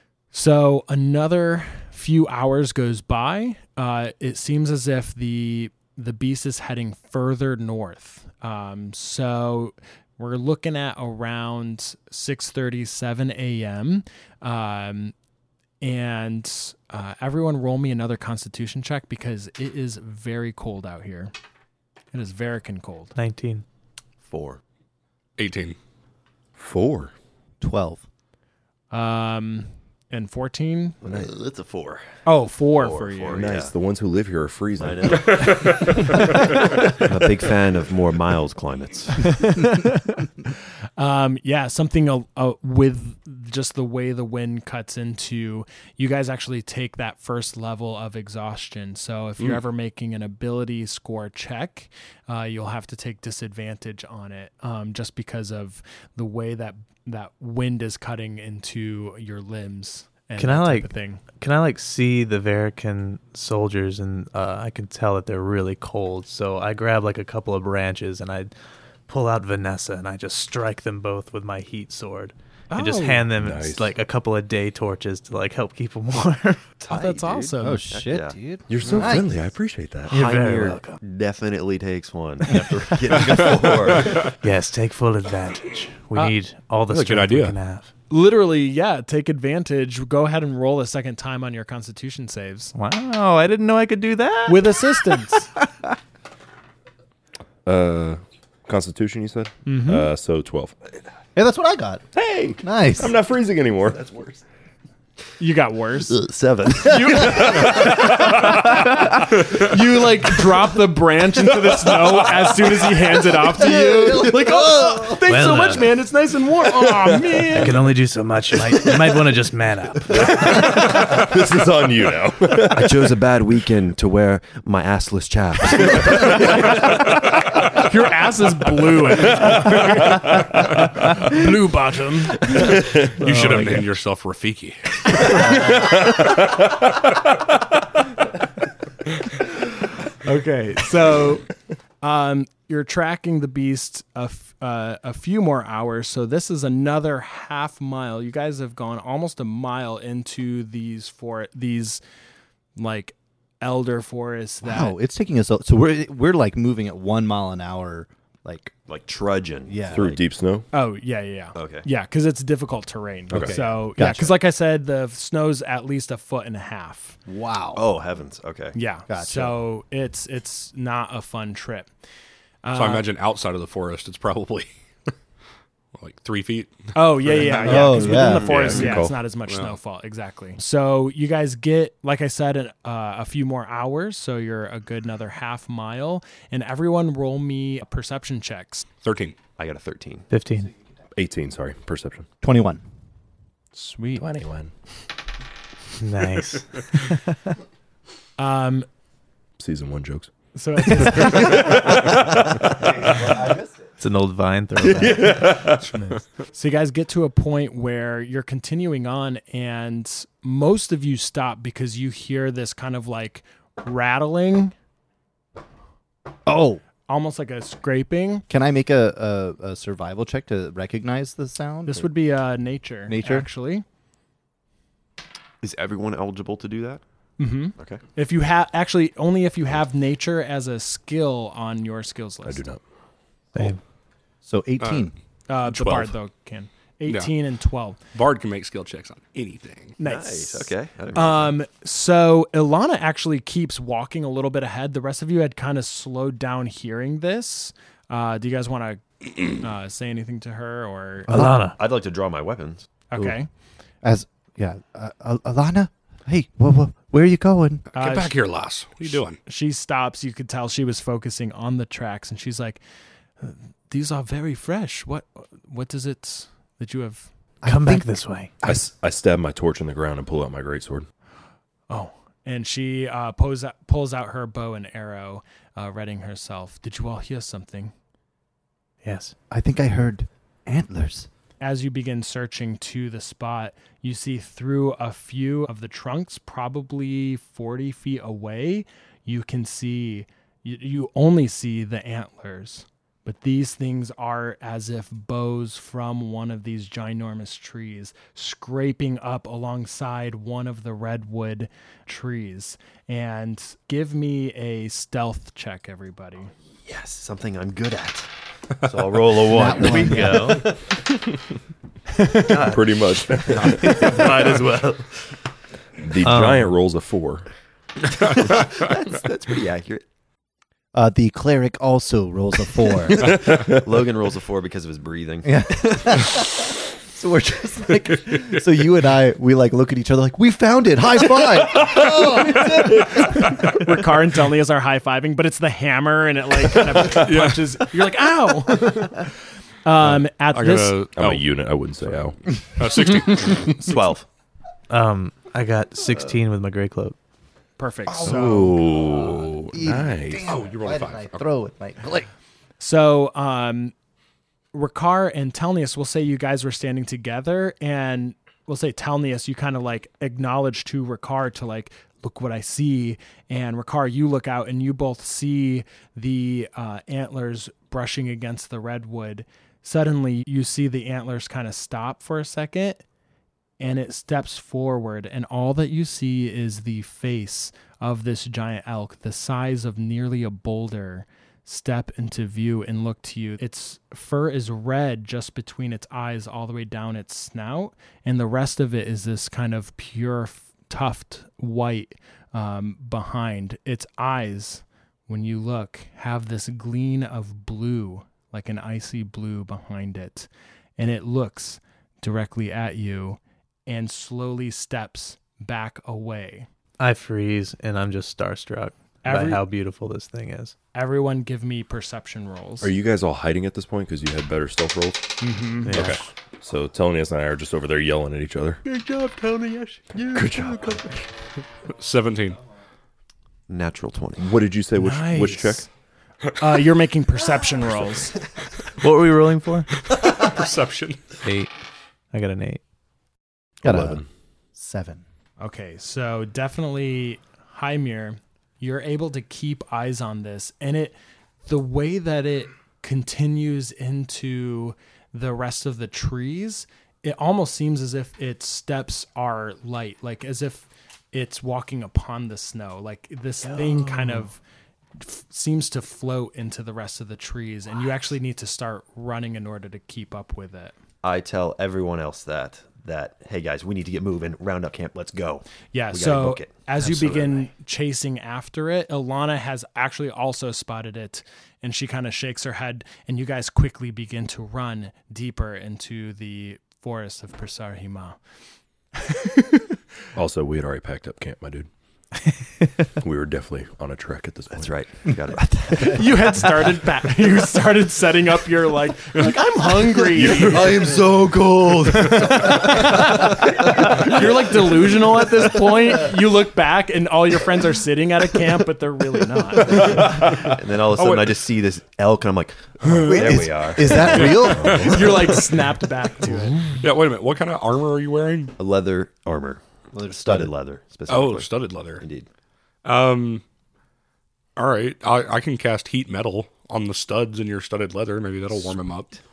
So another few hours goes by. Uh, it seems as if the the beast is heading further north. Um, so we're looking at around 6:30, 7 a.m. Um, and uh, everyone roll me another constitution check because it is very cold out here. It is Varican cold. 19. 4. 18. Four. 12. Um, and 14? Uh, It's a 4. Oh, four Four, for you. four. Nice. Yeah. The ones who live here are freezing. I know. I'm a big fan of more mild climates. Um, yeah, something uh, uh, with just the way the wind cuts into you guys actually take that first level of exhaustion. So if Mm. you're ever making an ability score check, uh, you'll have to take disadvantage on it um, just because of the way that that wind is cutting into your limbs. And Can that I, type like- of thing? Can I like see the Varican soldiers and uh, I can tell that they're really cold. So I grab like a couple of branches and I pull out Vanessa and I just strike them both with my heat sword. And just Oh. hand them Nice. like a couple of day torches to like help keep them warm. Oh, that's awesome. Oh, shit, yeah. dude. You're so Nice. friendly. I appreciate that. You're very Pioneer welcome. Definitely takes one after getting a 4. yes, take full advantage. We Uh, need all the that's a good strength idea. we can have. Literally, yeah. Take advantage. Go ahead and roll a second time on your Constitution saves Wow, I didn't know I could do that. with assistance. Uh, Constitution, you said? Uh, so 12. Hey, that's what I got. Hey! Nice. I'm not freezing anymore. you got worse. 7. you like drop the branch into the snow as soon as he hands it off to you. Like, oh, thanks Well so done. much, man. It's nice and warm. Oh I man. can only do so much. You might, you might want to just man up. this is on you now. I chose a bad weekend to wear my assless chaps. Your ass is blue. at- blue bottom. Oh You should have named yourself Rafiki. Okay, so um, you're tracking the beast a, f- uh, a few more hours. So this is another half mile. You guys have gone almost a mile into these for these like elder forests that Wow, it's taking us. o- So we're we're like moving at one mile an hour. Like like trudging. yeah, Through deep snow. Oh yeah, yeah, yeah. Okay. Yeah, because it's difficult terrain. Okay. So yeah, Gotcha. because like I said, the snow's at least a foot and a half. wow. Oh heavens. Okay. Yeah. Gotcha. So it's it's not a fun trip. so Uh, I imagine outside of the forest, it's probably like three feet. Oh yeah, yeah, yeah. Oh, Because yeah. within the forest, Yeah, good yeah, call. it's not as much snowfall. Exactly. So you guys get, like I said, an, uh, a few more hours. So you're a good another half mile, and everyone roll me perception checks. 13. I got a 13. 15. 18, sorry. Perception. Twenty one. Sweet. 21. Nice. Um, season one jokes. So at this, It's an old vine throwback. So you guys get to a point where you're continuing on, and most of you stop because you hear this kind of like rattling, Oh, almost like a scraping. can I make a, a, a survival check to recognize the sound? This would be uh, nature. Nature? actually. Is everyone eligible to do that? Mm-hmm. Okay. If you have actually only if you have nature as a skill on your skills I list. do not. Same. so eighteen. Uh, the 12. bard though can eighteen and twelve. Bard can make skill checks on anything. Nice. Okay. I didn't Um, so Ilana actually keeps walking a little bit ahead. The rest of you had kind of slowed down hearing this. Uh, do you guys want to uh, say anything to her or Alana. I'd like to draw my weapons. Oh, okay? As yeah, uh, Al- Alana. Hey, wha- wha- where are you going? Get Uh, back here, Lass. What are you doing? She stops. You could tell she was focusing on the tracks, and she's like, "Uh, "These are very fresh. What what is it that you have? Come back this way. I, s- I stab my torch in the ground and pull out my greatsword. Oh." And she uh, pulls out, pulls out her bow and arrow, uh, readying herself. Did you all hear something? Yes. I think I heard antlers. as you begin searching to the spot, you see through a few of the trunks, probably 40 feet away, you can see, you, you only see the antlers. But these things are as if bows from one of these ginormous trees scraping up alongside one of the redwood trees. And give me a stealth check, everybody. Yes, something I'm good at. So I'll roll a one. That one. Go. Pretty much. the Might as well. giant rolls a four. that's, that's pretty accurate. Uh, the cleric also rolls a four. Logan rolls a four because of his breathing. yeah. so we're just like, so you and I, we like look at each other like, we found it. High five. Ricard and Delnius are high fiving, but it's the hammer and it like kind of punches. You're like, ow. um, at I got this, a, I'm oh, uh, a unit. I wouldn't say ow. a 60. Twelve. Um, I got 16 with my gray cloak. perfect. So, Oh, nice. oh, you rolled a five. I throw it, Mike. Like, so um, Ricard and Telnius will say you guys were standing together, and we'll say Telnius, you kind of like acknowledge to Ricard to like. Look what I see. And Ricard, you look out and you both see the uh, antlers brushing against the redwood. Suddenly, you see the antlers kind of stop for a second and it steps forward and all that you see is the face of this giant elk the size of nearly a boulder step into view and look to you its fur is red just between its eyes all the way down its snout and the rest of it is this kind of pure f- tuft white um, behind its eyes when you look have this gleam of blue like an icy blue behind it and it looks directly at you and slowly steps back away. I freeze and I'm just starstruck Every- by how beautiful this thing is. Everyone give me perception rolls. Are you guys all hiding at this point because you had better stealth rolls? Yeah. Okay. So Telenius and I are just over there yelling at each other. 17. Natural twenty. What did you say? Which which check? Nice. Uh, you're making perception rolls. What were we rolling for? Perception. Eight. I got an eight. got a Eleven. seven. Okay, so definitely Hymir, you're able to keep eyes on this and it the way that it continues into the rest of the trees, it almost seems as if its steps are light, like as if it's walking upon the snow. Like this thing kind of f- seems to float into the rest of the trees and you actually need to start running in order to keep up with it. I tell everyone else that that hey guys, we need to get moving. Round up camp. Let's go. Yeah, We gotta so book it. as you begin chasing after it, Ilana has actually also spotted it and she kind of shakes her head and you guys quickly begin to run deeper into the forest of Persarhima. Also, we had already packed up camp, my dude. we were definitely on a trek at this point. That's right. You Got it. you had started back. You started setting up your like. You're like I'm hungry. I am so cold. You're like delusional at this point. You look back and all your friends are sitting at a camp, but they're really not. And then all of a sudden, I just see this elk, and I'm like, oh, "There we are." Is that real? You're like snapped back to it. Yeah, wait a minute. What kind of armor are you wearing? A leather armor, studded leather, specifically. Oh, studded leather. indeed. Um, all right. I, I can cast heat metal on the studs in your studded leather. Maybe that'll warm him up.